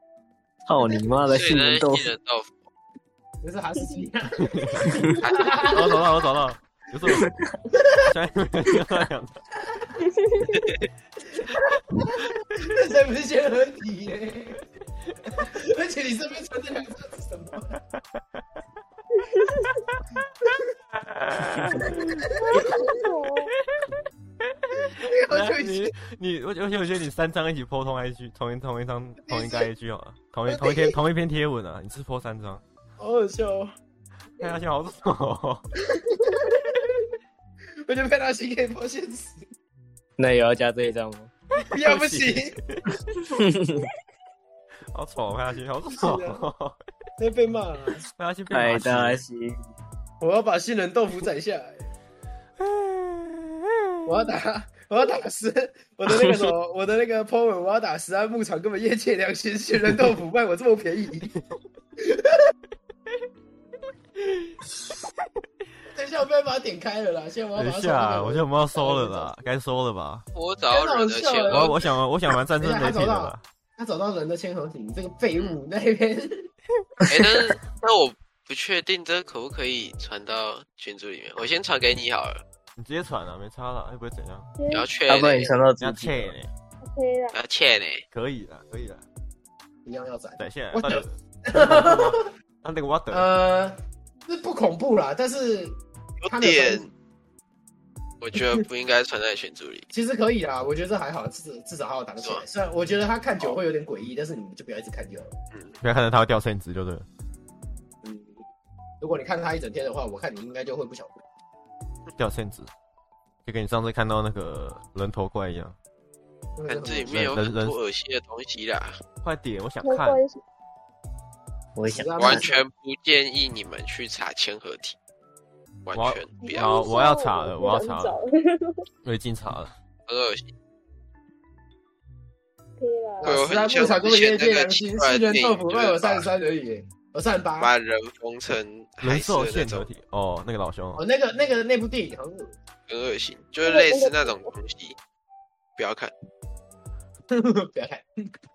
操哦你妈所的以杏仁呢，豆腐杏！仁豆腐，这是哈士奇。啊哦 我找到了，我找到了，不 是我。下一位又来两张，这才不是先合体耶！ 而且你这边穿这两张是什么？我就已经哎你你我我我觉得你三张一起 po 同 IG，同一同一张同一个 IG 好了，同一同一篇同一篇贴文啊，你是 po 三张，好好笑哦！派大星好丑、哦，我就看到新可以破现实，那也要加这一张 吗？不要不行，好丑哦，派大星好丑、哦，会被骂啊。派大星变派马戏了大星，我要把杏仁豆腐斩下来，我要打，我要打十，我的那个什 么，我的那个 po 文，我要打十安牧场，根本业界良心，杏仁豆腐卖我这么 便宜。等一下，我不要把它点开了啦！现在我要等把一它下啊，我觉得我们要收了啦了，该收了吧？我找到人的 钱对我包，我想玩我想玩战哎争媒体了啦，他找到人的签合体，你这个废嗯物那边， 哎、但是那我不确定这可不可以传到群组里面，我先传给你好了，你直接传了，没差了，又不会怎样。你要确要不认然哎你，上到你主要题切了，呢？ OK 了，要欸确认，可以的，可以的。一样要斩。等一下，我到底等那那个我等，呃，这不恐怖啦，但是他有没有点，我觉得不应该传在群组 里。其实可以啦，我觉得这还好，至至少还有打得起来。虽然我觉得他看久会有点诡异，但是你们就不要一直看就好了。不要看到它会掉称值就对了。嗯，如果你看他一整天的话，我看你应该就会不想回。掉称值，就跟你上次看到那个人头怪一样。看这里面有很多恶心的东西啦，快点，我想不看好。意思，我想完全不建议你们去查签合体，完全不要，好我要查了我要查了了。我已经查了，很恶心。可以了，对我十很三牧场像根之前那本业界个良奇心，怪的杏仁电豆影腐就是卖我把三十三而已，我三十八。把人封成人海狮兽的那线合种，体。哦，那个老兄哦，哦，那个那个那部电影好像是 很恶心，就是类似那种东西，不要看，不要看，